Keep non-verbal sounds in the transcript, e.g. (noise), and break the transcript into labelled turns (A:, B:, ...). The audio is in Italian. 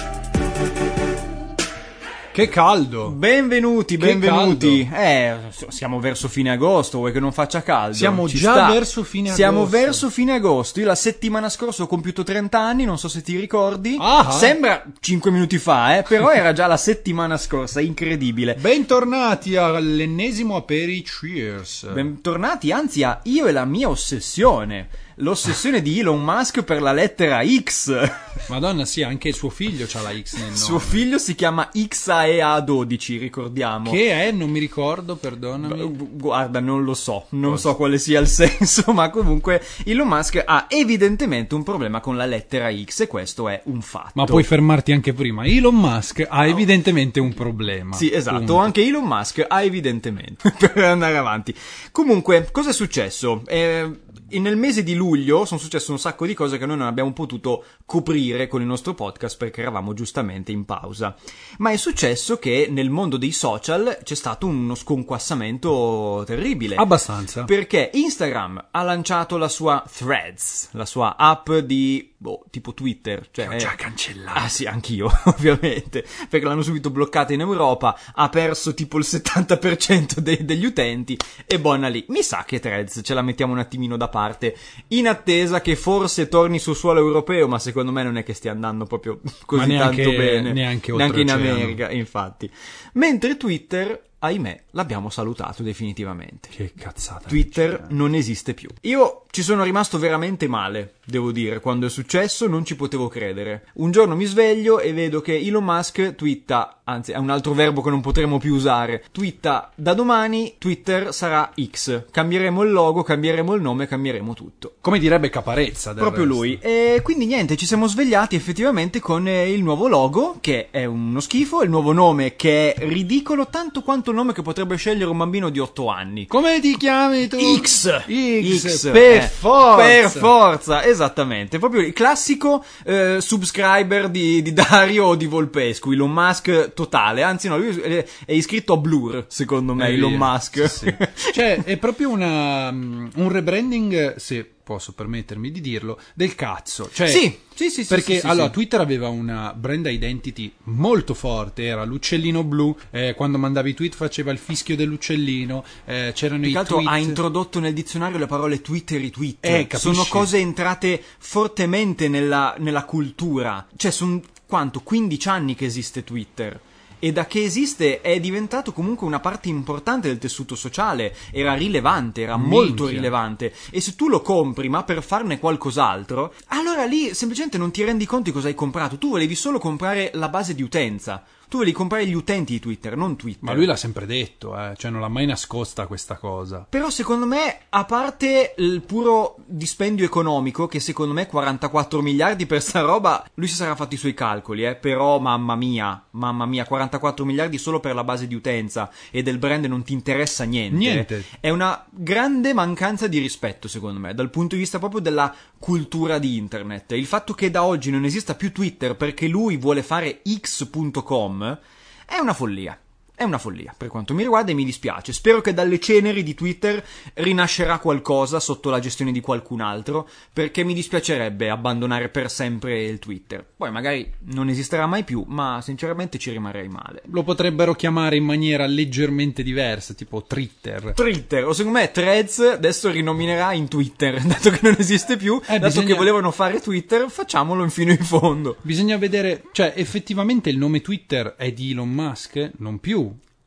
A: Che caldo!
B: Benvenuti,
A: Che
B: benvenuti. Eh, s- siamo verso fine agosto, vuoi che non faccia caldo?
A: Siamo
B: Ci
A: già
B: sta.
A: verso fine
B: Siamo
A: agosto.
B: verso fine agosto. Io la settimana scorsa ho compiuto 30 anni, non so se ti ricordi.
A: Ah.
B: Sembra 5 minuti fa, eh, però era già la settimana scorsa, incredibile.
A: Bentornati all'ennesimo Aperi Cheers.
B: Eh. Bentornati, anzi, a io e la mia ossessione. L'ossessione di Elon Musk per la lettera X.
A: Madonna, sì, anche suo figlio c'ha la X nel nome.
B: Suo figlio si chiama XAEA12, ricordiamo. Eh,
A: Che è, non mi ricordo, perdonami.
B: Gu- Guarda, non lo so, non so quale sia il (laughs) senso, ma comunque Elon Musk ha evidentemente un problema con la lettera X e questo è un fatto.
A: Ma puoi fermarti anche prima. Elon Musk ha evidentemente un problema.
B: Sì, esatto,
A: Punto.
B: anche Elon Musk ha evidentemente (laughs) per andare avanti. Comunque, cosa è successo? Eh, nel mese di luglio sono successe un sacco di cose che noi non abbiamo potuto coprire con il nostro podcast perché eravamo giustamente in pausa. Ma è successo che nel mondo dei social c'è stato uno sconquassamento terribile.
A: Ah, Abbastanza.
B: Eh. Perché Instagram ha lanciato la sua Threads, la sua app di boh, tipo Twitter. Cioè,
A: Ho già cancellato.
B: Ah sì, anch'io, (laughs) ovviamente, perché l'hanno subito bloccata in Europa, ha perso tipo il 70% dei- degli utenti e buona lì. Mi sa che Threads ce la mettiamo un attimino da parte, in attesa che forse torni sul suolo europeo, ma secondo me non è che stia andando proprio (laughs) così
A: neanche-
B: tanto bene.
A: neanche
B: in
A: oltreoceano.
B: America, infatti. Mentre Twitter, ahimè, l'abbiamo salutato definitivamente.
A: Che cazzata.
B: Twitter non esiste più. Io ci sono rimasto veramente male, devo dire, quando è successo non ci potevo credere. Un giorno mi sveglio e vedo che Elon Musk twitta, anzi è un altro verbo che non potremo più usare, twitta da domani Twitter sarà X, cambieremo il logo, cambieremo il nome, cambieremo tutto.
A: Come direbbe Caparezza. del
B: Proprio
A: resto.
B: lui. E quindi niente, ci siamo svegliati effettivamente con eh, il nuovo logo, che è uno schifo, il nuovo nome che è ridicolo tanto quanto il nome che potrebbe scegliere un bambino di 8 anni.
A: Come ti chiami tu?
B: X.
A: X.
B: X,
A: Per
B: eh,
A: forza.
B: Per forza, esattamente. Proprio il classico eh, subscriber di, di Dario o di Volpescu, Elon Musk totale. Anzi no, lui è, è iscritto a Blur, secondo me,
A: Eh,
B: Elon
A: via.
B: Musk.
A: Sì,
B: (laughs)
A: (laughs) sì. Cioè, è proprio una, mm, un rebranding, se posso permettermi di dirlo, del cazzo. Cioè,
B: Sì, sì, sì, sì,
A: Perché
B: sì, sì,
A: allora
B: sì.
A: Twitter aveva una brand identity molto forte, era l'uccellino blu, eh, quando mandavi i tweet faceva il fischio dell'uccellino, eh, c'erano
B: Più
A: i
B: che altro
A: tweet...
B: ha introdotto nel dizionario le parole Twitter e tweet.
A: Eh, capisci?
B: sono cose entrate fortemente nella, nella cultura. Cioè, sono quanto? 15 anni che esiste Twitter. E da che esiste è diventato comunque una parte importante del tessuto sociale. Era rilevante, era molto
A: Minchia.
B: rilevante. E se tu lo compri, ma per farne qualcos'altro, allora lì semplicemente non ti rendi conto di cosa hai comprato. Tu volevi solo comprare la base di utenza. Tu volevi comprare gli utenti di Twitter, non Twitter.
A: Ma lui l'ha sempre detto, eh, cioè non l'ha mai nascosta questa cosa.
B: Però secondo me, a parte il puro dispendio economico, che secondo me 44 miliardi per sta roba, lui si sarà fatto i suoi calcoli, eh. Però, mamma mia, mamma mia, 44 miliardi solo per la base di utenza e del brand non ti interessa niente.
A: Niente.
B: È una grande mancanza di rispetto, secondo me, dal punto di vista proprio della cultura di internet. Il fatto che da oggi non esista più Twitter perché lui vuole fare x.com è una follia. È una follia, per quanto mi riguarda, e mi dispiace. Spero che dalle ceneri di Twitter rinascerà qualcosa sotto la gestione di qualcun altro, perché mi dispiacerebbe abbandonare per sempre il Twitter. Poi magari non esisterà mai più, ma sinceramente ci rimarrei male.
A: Lo potrebbero chiamare in maniera leggermente diversa, tipo Twitter.
B: Twitter, o secondo me Threads adesso rinominerà in Twitter, (laughs) dato che non esiste più,
A: Eh,
B: dato
A: bisogna-
B: che volevano fare Twitter, facciamolo fino in fondo.
A: Bisogna vedere, cioè effettivamente il nome Twitter è di Elon Musk? Non più.